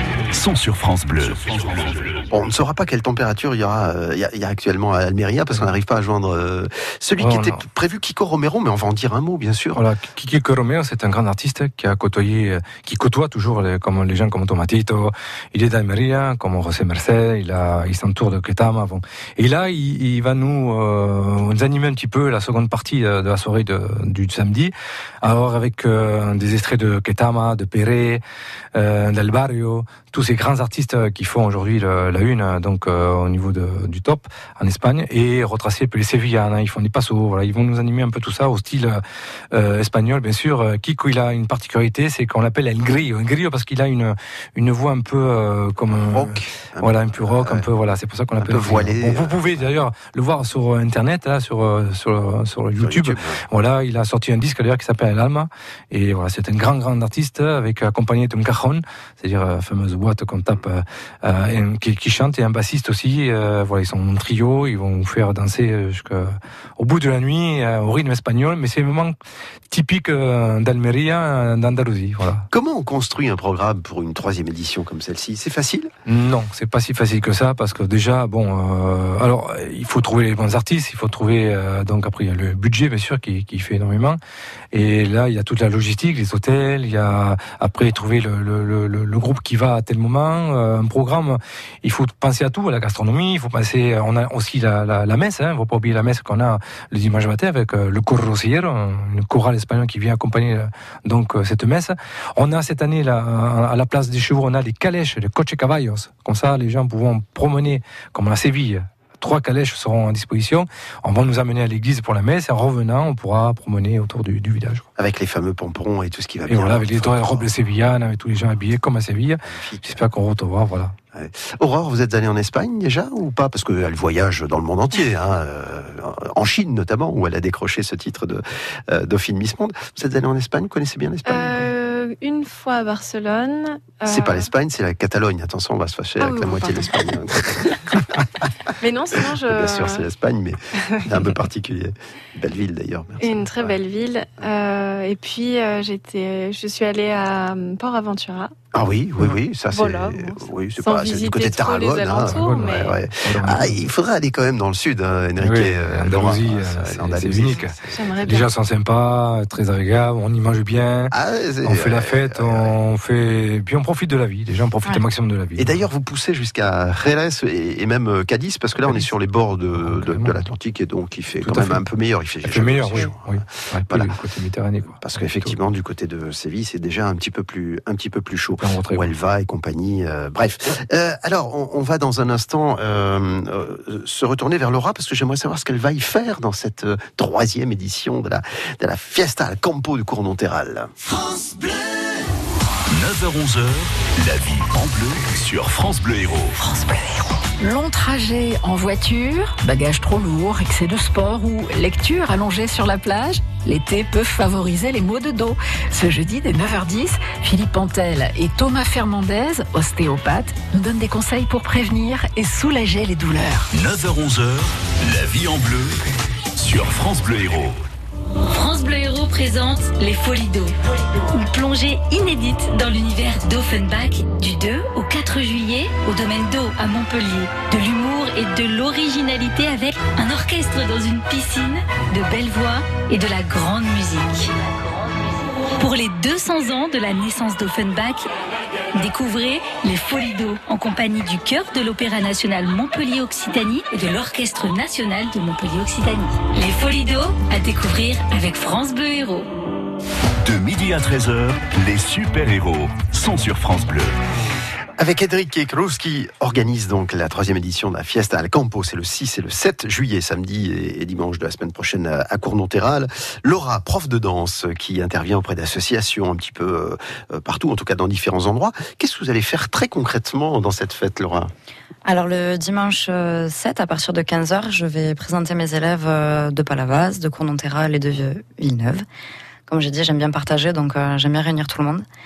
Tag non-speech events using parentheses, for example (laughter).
sont sur France Bleu. Bon, on ne saura pas quelle température il y aura, euh, il y a, il y a actuellement à Almeria parce qu'on n'arrive pas à joindre euh, celui Oh, qui était non. prévu, Kiko Romero, mais on va en dire un mot, bien sûr. Voilà, Kiki Romero, c'est un grand artiste qui a côtoyé, euh, qui côtoie toujours les, comme les gens comme Tomatito. Il est d'Almeria, comme José Merced, il a, il s'entoure de Ketama. Bon. Et là, il, il va nous, euh, nous animer un petit peu la seconde partie de la soirée de, du samedi. Alors avec euh, des extraits de Ketama, de Pérez, euh, del Barrio, tous ces grands artistes euh, qui font aujourd'hui la une, euh, donc euh, au niveau de, du top en Espagne, et retracer un peu les Sevillanes, hein, ils font des passos, voilà, ils vont nous animer un peu tout ça au style euh, espagnol, bien sûr. Kiko, il a une particularité, c'est qu'on l'appelle El Grillo, El Grillo parce qu'il a une une voix un peu euh, comme un rock, voilà, un peu rock, un peu voilà, c'est pour ça qu'on l'appelle voilé, Bon, vous pouvez d'ailleurs le voir sur internet, là, sur euh, sur sur YouTube. Voilà, il a sorti un disque d'ailleurs qui s'appelle El Alma, et voilà, c'est un grand grand artiste avec accompagné d'un cajon, c'est-à-dire la fameuse boîte qu'on tape, euh, euh, et qui, qui chante et un bassiste aussi. euh, voilà, ils sont en trio, ils vont vous faire danser jusqu'au bout de la nuit au rythme espagnol, mais c'est vraiment typique d'Almeria, d'Andalousie. Voilà. Comment on construit un programme pour une troisième édition comme celle-ci? C'est facile? Non, c'est pas si facile que ça parce que déjà, bon, euh, alors il faut trouver les bons artistes, il faut trouver donc après il y a le budget bien sûr qui, qui fait énormément, et là il y a toute la logistique, les hôtels, il y a après trouver le, le, le, le groupe qui va à tel moment, euh, un programme, il faut penser à tout, à la gastronomie, il faut penser, on a aussi la, messe, hein, faut pas oublier la messe qu'on a le dimanche matin avec euh, le Corrosiero, une chorale espagnole qui vient accompagner euh, donc euh, cette messe. On a cette année à la place des chevaux, on a les calèches, les coches caballos. Comme ça, les gens pourront promener, comme à Séville. Trois calèches seront à disposition. On va nous amener à l'église pour la messe et en revenant, on pourra promener autour du, du village. Avec les fameux pompons et tout ce qui va Et bien. voilà, avec les robes sévillanes, avec tous les gens habillés comme à Séville. J'espère qu'on retrouvera, voilà. Ouais. Aurore, vous êtes allée en Espagne déjà ou pas? Parce qu'elle voyage dans le monde entier, hein, euh, en Chine notamment, où elle a décroché ce titre de euh, Dauphine Miss Monde. Vous êtes allée en Espagne? Vous connaissez bien l'Espagne? Euh, une fois à Barcelone. C'est euh, pas l'Espagne, c'est la Catalogne. Attention, on va se fâcher Ah avec oui, la moitié de l'Espagne. (laughs) Mais non, sinon je. Bien sûr, c'est l'Espagne, mais c'est (laughs) un peu particulier. Belle ville d'ailleurs. Une très belle ville. Euh, et puis euh, j'étais, je suis allée à Port Aventura. Ah oui, oui, oui, ça c'est. Voilà, oui, c'est pas du côté de Tarragone. hein. mais- Ouais, ouais. Ah, il faudrait aller quand même dans le sud, hein, Enrique. Oui, euh, Andalousie, euh, c'est- unique. Les gens sont sympas, très agréables, on y mange bien, Ah, on fait la ouais, fête, on fait, puis on profite de la vie. Les gens profitent Ouais. au maximum de la vie. Et d'ailleurs, vous poussez jusqu'à Jerez et, et même euh, Cadiz, parce que là, on est sur les bords de, de, de l'Atlantique et donc il fait Tout quand même fait. un peu meilleur. Il fait, Ça fait meilleur, oui. Voilà. côté Méditerranée, quoi. Parce qu'effectivement, du côté de Séville, c'est déjà un petit peu plus, un petit peu plus chaud. Où elle va et compagnie. euh, bref. Euh, alors, on, on va dans un instant euh, euh, se retourner vers Laura parce que j'aimerais savoir ce qu'elle va y faire dans cette euh, troisième édition de la, de la Fiesta al Campo du Cournonterral. 9h-11h, la vie en bleu sur France Bleu Héros. Long trajet en voiture, bagages trop lourds, excès de sport ou lecture allongée sur la plage, l'été peut favoriser les maux de dos. Ce jeudi dès 9h10, Philippe Pantel et Thomas Fernandez, ostéopathes, nous donnent des conseils pour prévenir et soulager les douleurs. 9h-11h, la vie en bleu sur France Bleu Héros. Bleu Héros présente Les Folies d'eau. Une plongée inédite dans l'univers d'Offenbach du 2 au 4 juillet au domaine d'eau à Montpellier. De l'humour et de l'originalité avec un orchestre dans une piscine, de belles voix et de la grande musique. Pour les 200 ans de la naissance d'Offenbach, découvrez les Folies en compagnie du chœur de l'Opéra national Montpellier-Occitanie et de l'Orchestre national de Montpellier-Occitanie. Les Folies d'eau à découvrir avec France Bleu Héros. De midi à 13h, les super-héros sont sur France Bleu. Avec Edric Cruz qui organise donc la troisième édition de la Fiesta al Campo. C'est le 6 et le 7 juillet, samedi et dimanche de la semaine prochaine à Cournonterral. Laura, prof de danse qui intervient auprès d'associations un petit peu euh, partout, en tout cas dans différents endroits. Qu'est-ce que vous allez faire très concrètement dans cette fête, Laura? Alors le dimanche 7, euh, à partir de 15h, je vais présenter mes élèves euh, de Palavas, de Cournonterral et de Villeneuve. Comme j'ai dit, j'aime bien partager, donc j'aime bien réunir tout le monde.